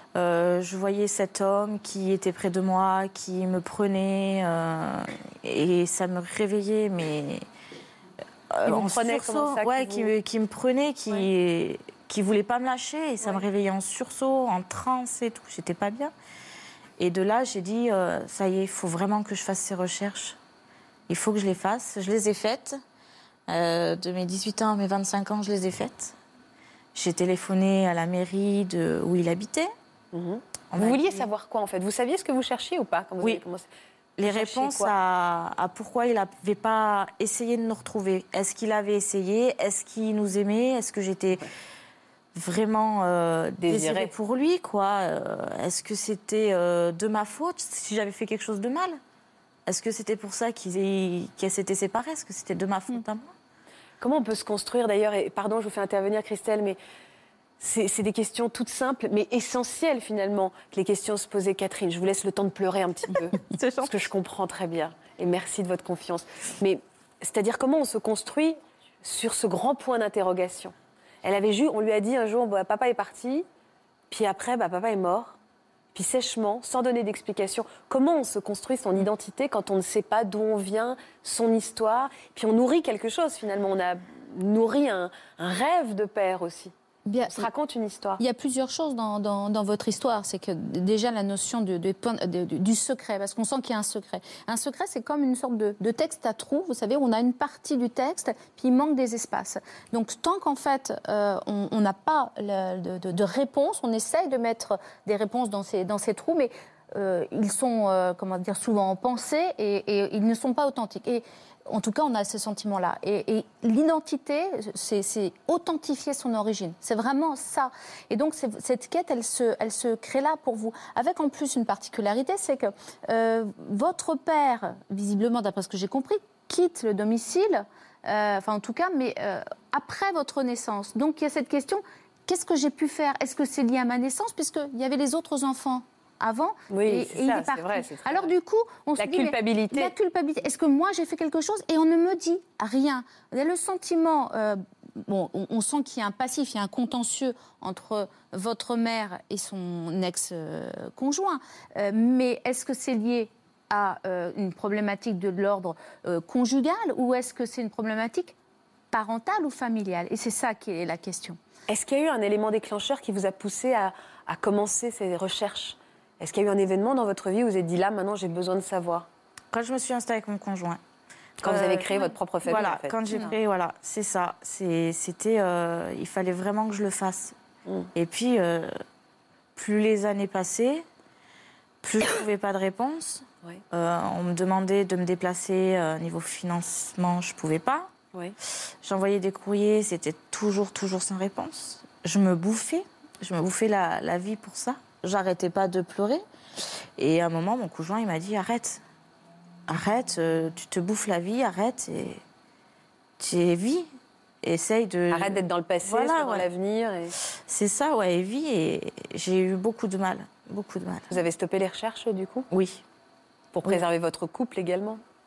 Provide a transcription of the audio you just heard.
Euh, je voyais cet homme qui était près de moi, qui me prenait euh, et ça me réveillait, mais euh, Qui vous en prenait, sursaut. comment ça, ouais, qui qui, vous- me- qui me prenait, qui qui voulait pas me lâcher et ça me Ouais. réveillait en sursaut, en transe et tout. J'étais pas bien. Et de là, j'ai dit euh, ça y est, il faut vraiment que je fasse ces recherches. Il faut que je les fasse. Je les ai faites. Euh, de mes 18 ans à mes 25 ans, je les ai faites. J'ai téléphoné à la mairie de où il habitait. Mhm. On Vous m'a vouliez dit- savoir quoi, en fait Vous saviez ce que vous cherchiez ou pas quand vous Oui. avez commencé les chercher réponses quoi à, à pourquoi il n'avait pas essayé de nous retrouver. Est-ce qu'il avait essayé Est-ce qu'il nous aimait Est-ce que j'étais vraiment euh, désirée. Désirée. pour lui quoi Euh, Est-ce que c'était euh, de ma faute si j'avais fait quelque chose de mal Est-ce que c'était pour ça qu'ils qu'elle s'était séparée Est-ce que c'était de ma faute Mm. à moi Comment on peut se construire d'ailleurs Et pardon, je vous fais intervenir, Christelle, mais c'est c'est des questions toutes simples, mais essentielles finalement, que les questions se posaient. Catherine, je vous laisse le temps de pleurer un petit peu, parce que je comprends très bien, et merci de votre confiance. Mais c'est-à-dire comment on se construit sur ce grand point d'interrogation Elle avait juste, on lui a dit un jour, bah, papa est parti, puis après, bah, papa est mort. Puis sèchement, sans donner d'explication, comment on se construit son identité quand on ne sait pas d'où on vient, son histoire, puis on nourrit quelque chose finalement, on a nourri un, un rêve de père aussi. Bien, On se raconte une histoire. il y a plusieurs choses dans, dans- dans votre histoire. C'est que déjà la notion de- de point- de- de- du secret, parce qu'on sent qu'il y a un secret. Un secret, c'est comme une sorte de, de texte à trous. Vous savez, on a une partie du texte, puis il manque des espaces. Donc, tant qu'en fait, euh, on on n'a pas la- de, de- de réponse, on essaye de mettre des réponses dans ces, dans ces trous, mais euh, ils sont, euh, comment dire, souvent pensés et, et ils ne sont pas authentiques. Et en tout cas, on a ce sentiment-là. Et, et l'identité, c'est c'est authentifier son origine. C'est vraiment ça. Et donc, c'est- cette quête, elle se, elle se crée là pour vous. Avec en plus une particularité, c'est que euh, votre père, visiblement, d'après ce que j'ai compris, quitte le domicile, euh, enfin en tout cas, mais euh, après votre naissance. Donc, il y a cette question, qu'est-ce que j'ai pu faire Est-ce que c'est lié à ma naissance Puisqu'il y avait les autres enfants avant Oui, et, c'est et il ça, est c'est parti. vrai, c'est très Alors vrai. du coup, on La se dit mais- culpabilité. la culpabilité. Est-ce que moi j'ai fait quelque chose et on ne me dit rien On a le sentiment euh, bon, on, on sent qu'il y a un passif, il y a un contentieux entre votre mère et son ex-conjoint. Euh, mais est-ce que c'est lié à euh, une problématique de l'ordre euh, conjugal ou est-ce que c'est une problématique parentale ou familiale Et c'est ça qui est la question. Est-ce qu'il y a eu un élément déclencheur qui vous a poussé à, à commencer ces recherches Est-ce qu'il y a eu un événement dans votre vie où vous avez dit là, maintenant j'ai besoin de savoir Quand je me suis installée avec mon conjoint. Quand vous avez créé votre propre famille Euh, Voilà, en fait. quand j'ai Non. pris, voilà, c'est ça. C'est- C'était, euh, il fallait vraiment que je le fasse. Mm. Et puis, euh, plus les années passaient, plus je trouvais pas de réponse. Ouais. Euh, on me demandait de me déplacer euh, niveau financement, je pouvais pas. Ouais. J'envoyais des courriers, c'était toujours, toujours sans réponse. Je me bouffais, je me bouffais la, la vie pour ça. J'arrêtais pas de pleurer. Et à un moment, mon conjoint, il m'a dit arrête, arrête, euh, tu te bouffes la vie, arrête et tu vis. Essaye de. Arrête d'être dans le passé, Voilà, sois dans ouais. l'avenir. et- C'est ça, ouais, et vis. Et j'ai eu beaucoup de mal, beaucoup de mal. Vous avez stoppé les recherches du coup Oui. Pour préserver votre couple également